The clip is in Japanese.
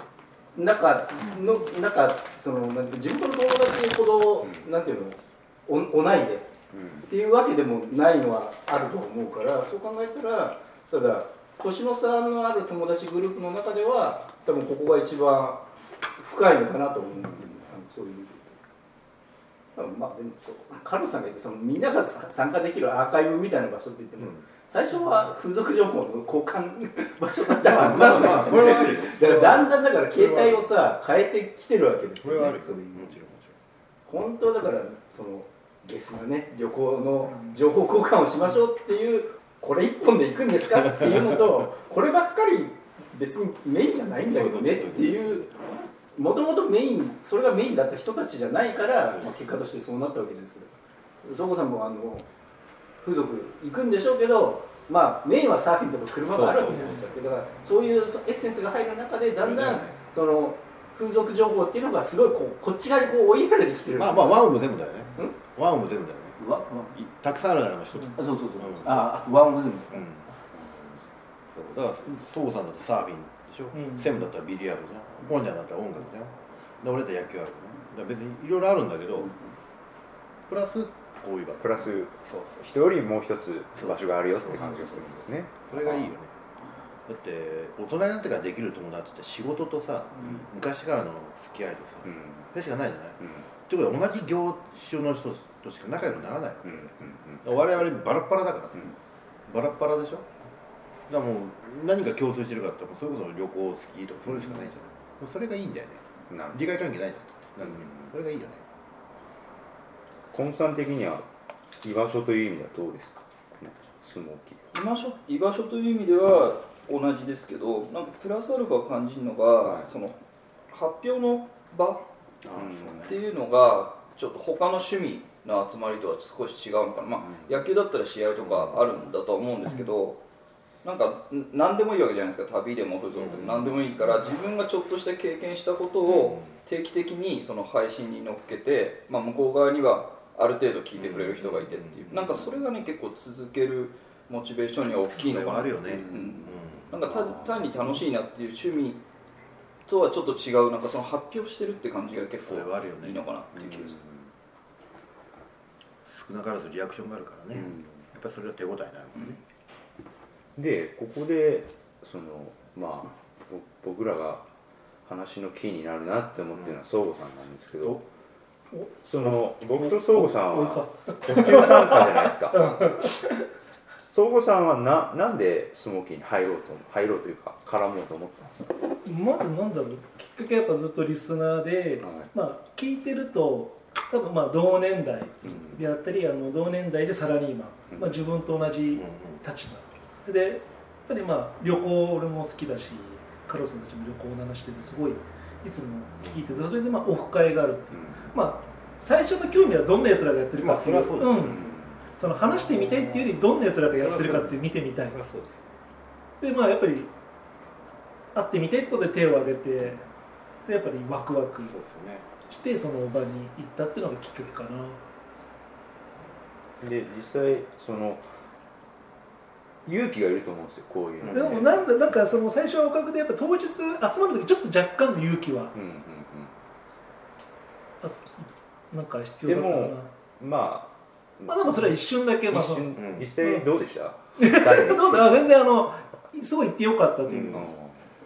中の中その？なんて地元の友達ほど、なんていうの？お同いで。っていうわけでもないのはあると思うからそう考えたらただ年の差のある友達グループの中では多分ここが一番深いのかなと思う、そういう。まあでもそうカルさんが言ってそのみんながさ参加できるアーカイブみたいな場所って言っても、最初は風俗情報の交換場所だったはずなのよ、まあまあそれはあるよ。だからだんだんだから携帯をさ変えてきてるわけですよ、ね、それはあるよ。そういう。もちろんもち本当だからそのゲスなね旅行の情報交換をしましょうっていうこれ一本で行くんですか？っていうのとこればっかり別にメインじゃないんだけどねっていうもともとメインそれがメインだった人たちじゃないから、まあ、結果としてそうなったわけじゃないですけど。そこさんもあの風俗行くんでしょうけどまあメインはサーフィンとか車があるわけじゃないですか。だからそういうエッセンスが入る中でだんだんその風俗情報っていうのがすごいこうこっち側にこう追いやられてきてるまあまあワンオブ全部だよね。ワンオブ全部だよねわわたくさんある中の一つ。あそうそうそう。うん。あワンオブズムうん。そうだから東さんだとサーフィンでしょ、うん。セムだったらビリヤードじゃん。ポンちゃんだったら音楽じゃん。で俺だったら野球あるよね。だから別にいろいろあるんだけど、プラスこういう場プラスそうそう。人よりもう一つ場所があるよって感じがするんですね。それがいいよね。だって大人になってからできる友達って仕事とさ、昔からの付き合いとさ、うん。それしかないじゃない？うんってことは同じ業種の人としか仲良くならない。うんうん我々バラッバラだから、ん。バラッバラでしょ？だからもう何か共通してるかってそれこそ旅行好きとかそれしかないじゃない、それがいいんだよね。利害関係ないじゃん、うん。それがいいよね。コンさん的には居場所という意味ではどうですか？スモーキー。居場所居場所という意味では同じですけどなんかプラスアルファ感じるのが、はい。その発表の場っていうのがちょっと他の趣味の集まりとは少し違うのかな、まあ、野球だったら試合とかあるんだとは思うんですけど、なんかん何でもいいわけじゃないですか旅でも風俗でも。何でもいいから自分がちょっとした経験したことを定期的にその配信に乗っけて、まあ、向こう側にはある程度聞いてくれる人がいてっていう。なんかそれがね結構続けるモチベーションには大きいのかなそれはあるよね、うん。なんか単単に楽しいなっていう趣味とはちょっと違うなんかその発表してるって感じが結構それはあるよね。いいのかなっていう気がする。少なからずリアクションがあるからね、うん。やっぱりそれは手応えになるもんね、でここでそのまあぼ僕らが話のキーになるなって思ってるのは相互さんなんですけど、その僕と相互さんは途中参加じゃないですか 相互さんはななんでスモーキーに入ろうと入ろうというか絡もうと思ったんですか？まずなんだろうきっかけはやっぱずっとリスナーで、まあ聞いてると多分まあ同年代であったりあの同年代でサラリーマン、まあ、自分と同じ立場。でやっぱりまあ旅行俺も好きだしカロスたちも旅行の話しててすごいいつも聞いててそれでまあオフ会があるっていう。まあ最初の興味はどんなやつらがやってるかっていう、まあそれはそうですん、その話してみたいっていうよりどんなやつらがやってるかって見てみたい。です。でまあやっぱり会ってみたいってことで手を挙げてでやっぱりワクワクしてその場に行ったっていうのがきっかけかな。で実際その勇気がいると思うんですよこういうの。でもなんだなんかその最初はおかげでやっぱ当日集まる時ちょっと若干の勇気はうんうんなんか必要だったかな。でもうんまあまあでもそれは一瞬だけまあ一瞬うん実際どうでした、どうだ全然あのすごい行ってよかったという、うん。